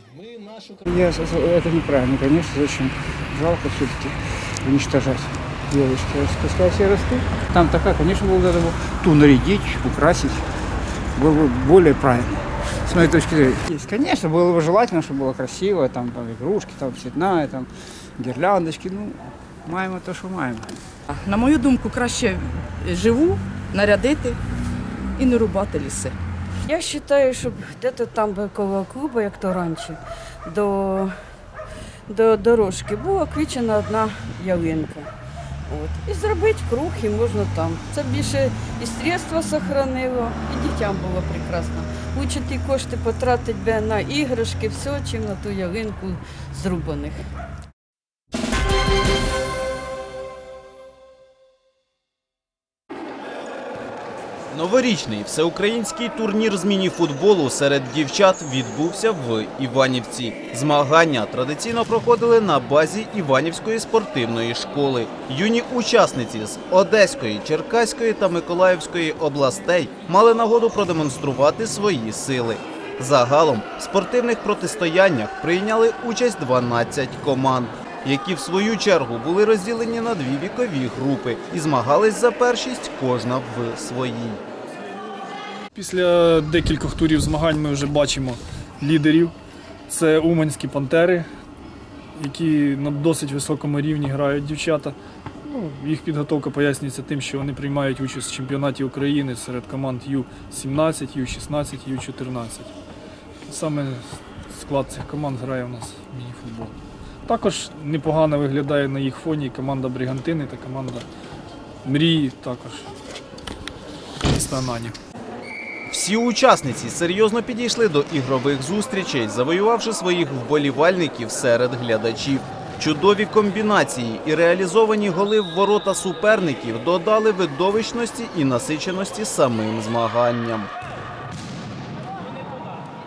Я, это неправильно, конечно, очень жалко все-таки уничтожать елочки, пускай все растут. Там такая, конечно, было надо ту нарядить, украсить, было бы более правильно. С моей точки зрения. Есть, конечно, было бы желательно, чтобы было красиво, там, там игрушки, там цветная, там гірляндочки. Ну, маємо те, що маємо. На мою думку, краще живу, нарядити і не рубати ліси. Я вважаю, що десь там би коло клубу, як то раніше, до до дорожки була квічена одна ялинка. От. І зробити круг, і можна там. Це більше і средства сохранило, і дітям було прекрасно. Лучше ті кошти потратити на іграшки, все, чим на ту ялинку зрубаних. Новорічний всеукраїнський турнір з мініфутболу серед дівчат відбувся в Іванівці. Змагання традиційно проходили на базі Іванівської спортивної школи. Юні учасниці з Одеської, Черкаської та Миколаївської областей мали нагоду продемонструвати свої сили. Загалом в спортивних протистояннях прийняли участь 12 команд, які в свою чергу були розділені на дві вікові групи і змагались за першість кожна в своїй. Після декількох турів змагань ми вже бачимо лідерів. Це уманські пантери, які на досить високому рівні грають дівчата. Ну, їх підготовка пояснюється тим, що вони приймають участь в чемпіонаті України серед команд Ю-17, Ю-16, Ю-14. Саме склад цих команд грає у нас в мініфутбол. Також непогано виглядає на їх фоні команда Бригантини та команда Мрії також міста. Всі учасниці серйозно підійшли до ігрових зустрічей, завоювавши своїх вболівальників серед глядачів. Чудові комбінації і реалізовані голи в ворота суперників додали видовищності і насиченості самим змаганням.